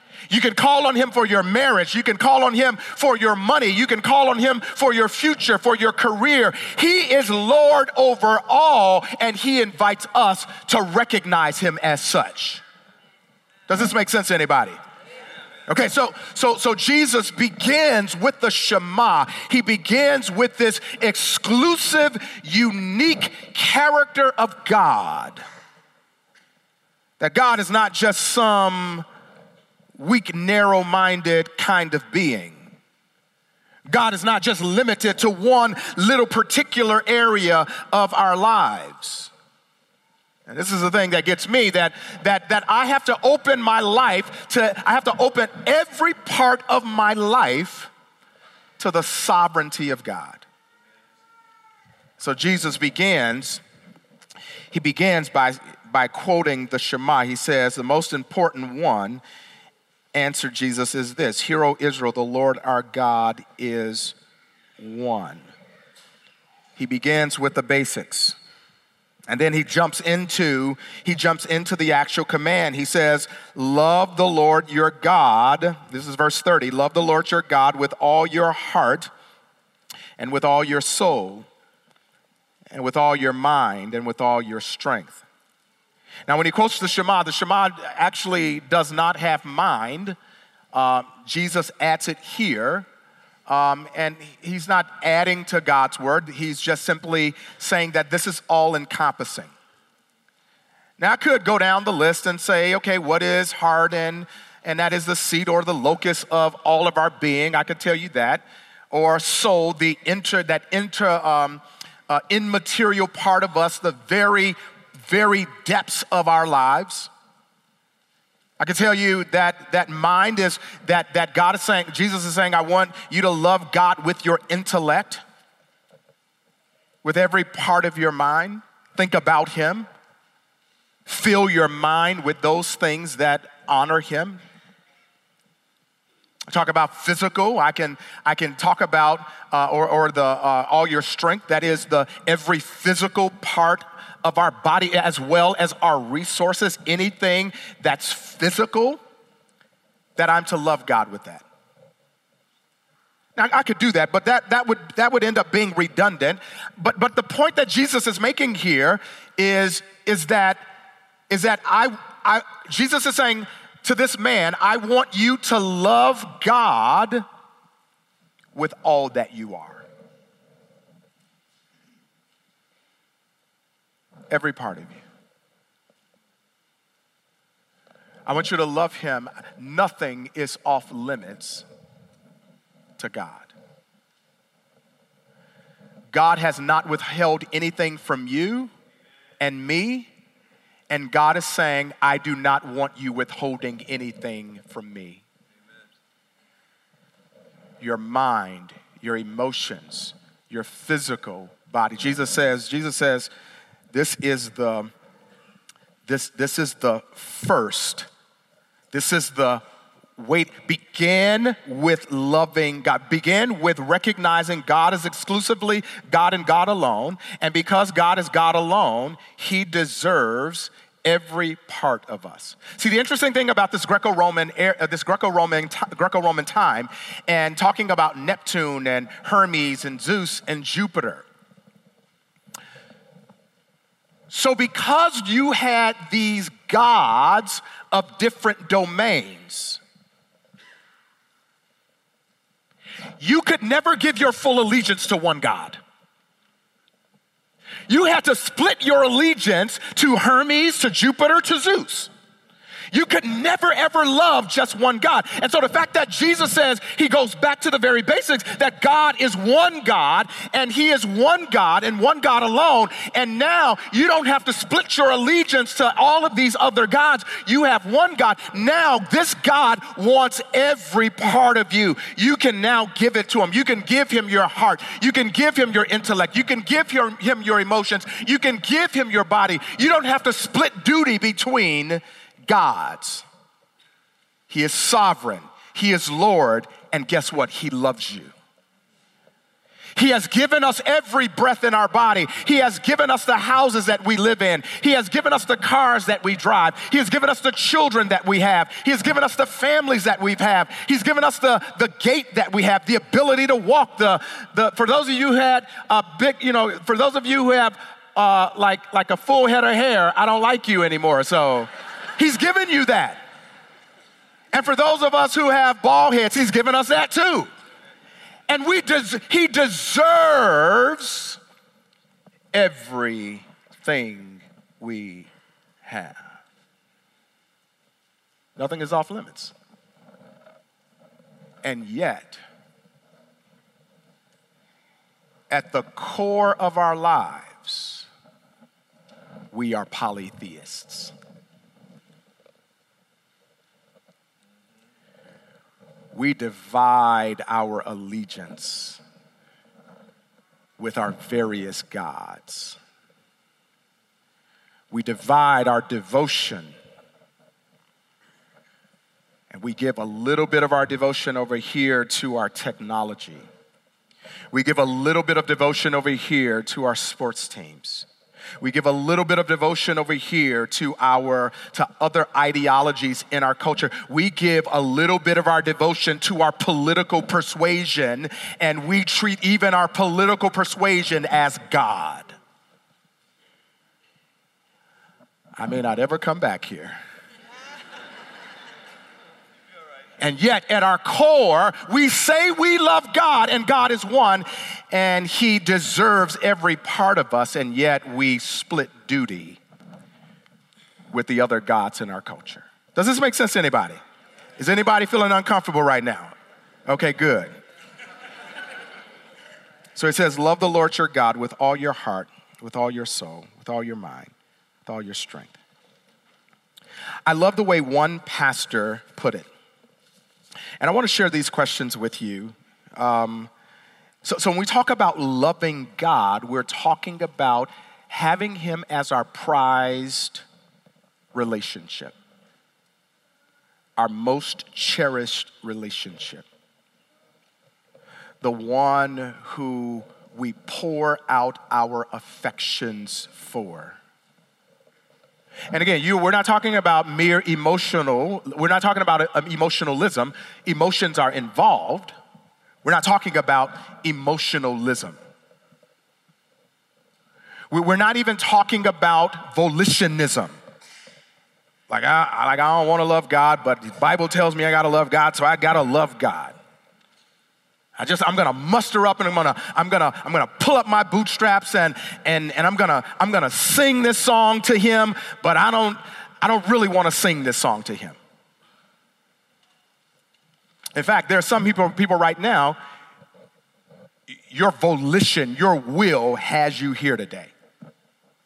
You can call on him for your marriage. You can call on him for your money. You can call on him for your future, for your career. He is Lord over all, and he invites us to recognize him as such. Does this make sense to anybody? Okay, so so so Jesus begins with the Shema. He begins with this exclusive, unique character of God. That God is not just some weak, narrow-minded kind of being. God is not just limited to one little particular area of our lives. And this is the thing that gets me that, that, that I have to open my life to, I have to open every part of my life to the sovereignty of God. So Jesus begins, he begins by, by quoting the Shema. He says, The most important one, answered Jesus, is this Hear, O Israel, the Lord our God is one. He begins with the basics. And then he jumps into he jumps into the actual command. He says, "Love the Lord your God." This is verse 30. "Love the Lord your God with all your heart and with all your soul and with all your mind and with all your strength." Now, when he quotes the Shema, the Shema actually does not have mind. Uh, Jesus adds it here um, and he's not adding to God's word, he's just simply saying that this is all encompassing. Now, I could go down the list and say, okay, what is heart and, that is the seat or the locus of all of our being. I could tell you that. Or soul, the inter, that inter, um, uh, immaterial part of us, the very, very depths of our lives. I can tell you that that mind is that that God is saying, Jesus is saying, I want you to love God with your intellect, with every part of your mind. Think about Him. Fill your mind with those things that honor Him. Talk about physical. I can I can talk about uh, or or the uh, all your strength. That is the every physical part of our body as well as our resources, anything that's physical, that I'm to love God with that. Now, I could do that, but that, that, would, that would end up being redundant. But, but the point that Jesus is making here is, is that, is that I, I, Jesus is saying to this man, I want you to love God with all that you are. Every part of you. I want you to love him. Nothing is off limits to God. God has not withheld anything from you and me, and God is saying, I do not want you withholding anything from me. Your mind, your emotions, your physical body. Jesus says, Jesus says, this is the this this is the first. This is the wait begin with loving God. Begin with recognizing God is exclusively God and God alone, and because God is God alone, he deserves every part of us. See, the interesting thing about this Greco-Roman uh, this Greco-Roman Greco-Roman time and talking about Neptune and Hermes and Zeus and Jupiter so, because you had these gods of different domains, you could never give your full allegiance to one God. You had to split your allegiance to Hermes, to Jupiter, to Zeus. You could never ever love just one God. And so the fact that Jesus says he goes back to the very basics that God is one God and he is one God and one God alone. And now you don't have to split your allegiance to all of these other gods. You have one God. Now this God wants every part of you. You can now give it to him. You can give him your heart. You can give him your intellect. You can give him your emotions. You can give him your body. You don't have to split duty between gods. He is sovereign, He is Lord, and guess what? He loves you. He has given us every breath in our body. He has given us the houses that we live in. He has given us the cars that we drive. He has given us the children that we have. He has given us the families that we have. He's given us the, the gait that we have, the ability to walk. The, the, for those of you who had a big, you know, for those of you who have uh, like, like a full head of hair, I don't like you anymore. So he's given you that. And for those of us who have bald heads, he's given us that too. And we des- he deserves everything we have. Nothing is off limits. And yet, at the core of our lives, we are polytheists. We divide our allegiance with our various gods. We divide our devotion. And we give a little bit of our devotion over here to our technology. We give a little bit of devotion over here to our sports teams. We give a little bit of devotion over here to our to other ideologies in our culture. We give a little bit of our devotion to our political persuasion and we treat even our political persuasion as God. I may not ever come back here. And yet, at our core, we say we love God and God is one and He deserves every part of us, and yet we split duty with the other gods in our culture. Does this make sense to anybody? Is anybody feeling uncomfortable right now? Okay, good. So it says, Love the Lord your God with all your heart, with all your soul, with all your mind, with all your strength. I love the way one pastor put it. And I want to share these questions with you. Um, so, so when we talk about loving God, we're talking about having Him as our prized relationship, our most cherished relationship, the one who we pour out our affections for. And again, you, we're not talking about mere emotional, we're not talking about uh, emotionalism. Emotions are involved. We're not talking about emotionalism. We're not even talking about volitionism. Like I, like I don't want to love God, but the Bible tells me I gotta love God, so I gotta love God. I just I'm gonna muster up and I'm gonna I'm gonna I'm gonna pull up my bootstraps and and and I'm gonna I'm gonna sing this song to him, but I don't I don't really want to sing this song to him. In fact, there are some people people right now, your volition, your will has you here today.